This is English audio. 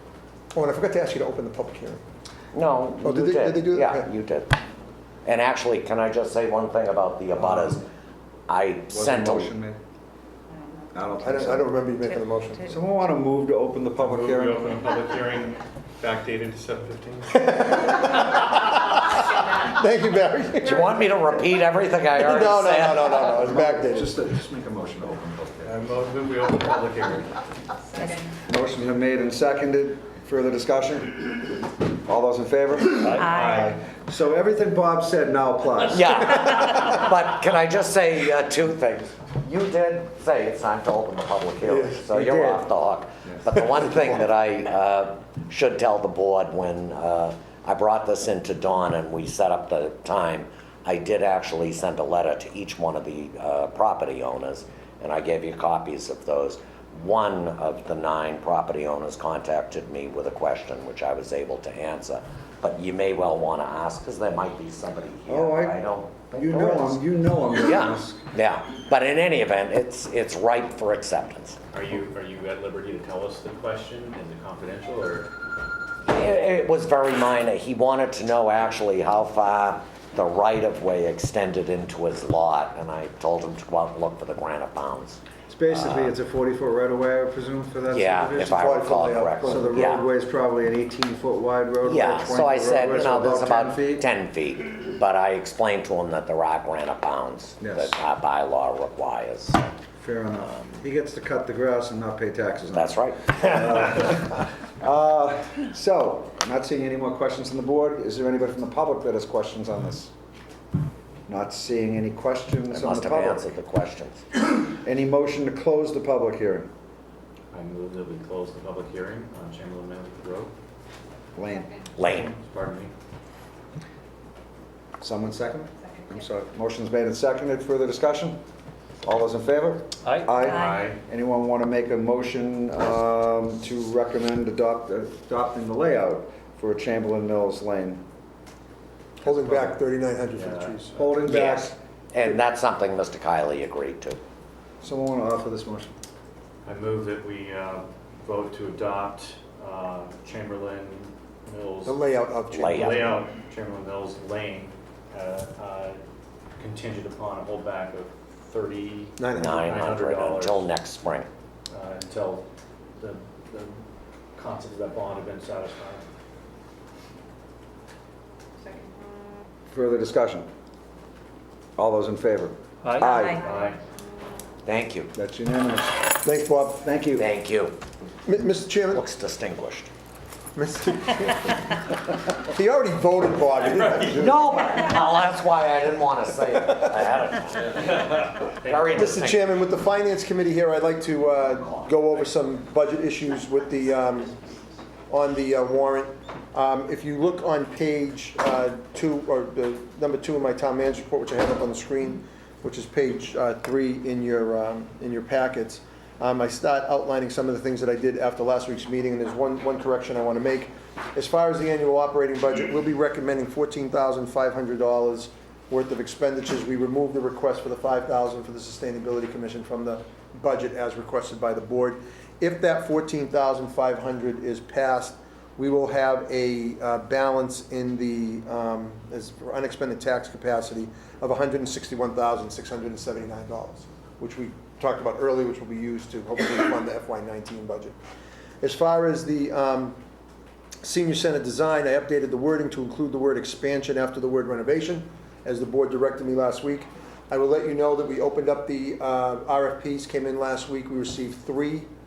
Oh, and I forgot to ask you to open the public hearing. No, Oh, you did they- did they do that? Yeah, Okay. you did. And actually, can I just say one thing about the abutters? I Was a sent them. motion made? I don't I think don't, I don't so. remember you making the motion. Someone want to move to open the public Move to hearing? open a public hearing backdated to seven fifteen. Thank you, Barry. Do you want me to repeat everything I No, already no, said? no, no, no, no, it's back there. Just, just make a motion to open the public hearing. I mo- move we open the public hearing. Motion's been made and seconded. Further discussion? All those in favor? Aye. So everything Bob said now applies. Yeah, but can I just say uh, two things? You did say it's time to open the public hearing, Yes, so you you're did. off the hook. But the one thing that I uh, should tell the board when uh, I brought this into Dawn and we set up the time, I did actually send a letter to each one of the uh, property owners, and I gave you copies of those. One of the nine property owners contacted me with a question, which I was able to answer. But you may well want to ask, because there might be somebody here. Oh, I don't I, think you there know is. I'm, you know I'm going to Yeah, ask. yeah, but in any event, it's, it's ripe for acceptance. Are you, are you at liberty to tell us the question? Is it confidential or? It, it was very minor, he wanted to know actually how far the right-of-way extended into his lot, and I told him to go out and look for the granite bounds. It's basically, it's a 40-foot right-of-way, I presume, for that Yeah, if subdivision? I quite recall fully up. correctly, So the yeah. roadway is probably an 18-foot wide roadway? Yeah, so I 20-foot said, roadway, you so know, there's about 10 feet? 10 feet, but I explained to him that there are granite bounds Yes. that our bylaw requires. Fair enough. He gets to cut the grass and not pay taxes on it. That's right. Uh, So, I'm not seeing any more questions on the board. Is there anybody from the public that has questions on this? Not seeing I any questions on must the have public. answered the questions. Any motion to close the public hearing? I move that we close the public hearing on Chamberlain Mountain Road. Lane, Lane, Pardon me. someone second? I'm sorry. Motion's made and seconded. Further discussion? All those in favor? Aye. Anyone want to make a motion um, to recommend adopt, adopting the layout for Chamberlain Mills Lane? Holding back 3,900 for the trees. Holding back, yes, and that's something Mr. Kiley agreed to. someone want to offer this motion? I move that we uh, vote to adopt uh, Chamberlain Mills. The layout of trees. Layout. Yeah. layout Chamberlain Mills Lane uh, uh, contingent upon a holdback of thirty, Nine hundred. Nine hundred $900. until next spring. uh, until the, the concept of that bond have been satisfied. Further discussion? All those in favor? Aye. Aye. Thank you, That's unanimous. Thanks, Bob. Thank you. thank you. M- Mr. Chairman, Looks distinguished. Mr. He already voted, Bob. He didn't have to do it. No, well, that's why I didn't want to say it ahead of time. Very Mr. distinguished. Chairman, with the Finance Committee here, I'd like to uh, go over some budget issues with the, um, on the uh, warrant. Um, If you look on page uh, two, or the number two in my town manager's report, which I have up on the screen, which is page uh, three in your, um, in your packets, um, I start outlining some of the things that I did after last week's meeting, and there's one, one correction I want to make. As far as the annual operating budget, we'll be recommending $14,500 worth of expenditures. We removed the request for the 5,000 for the Sustainability Commission from the budget as requested by the board. If that 14,500 is passed, we will have a uh, balance in the, um, as for unexpended tax capacity of $161,679, which we talked about earlier, which will be used to hopefully fund the FY19 budget. As far as the um, senior center design, I updated the wording to include the word expansion after the word renovation, as the board directed me last week. I will let you know that we opened up the uh, RFPs, came in last week, we received three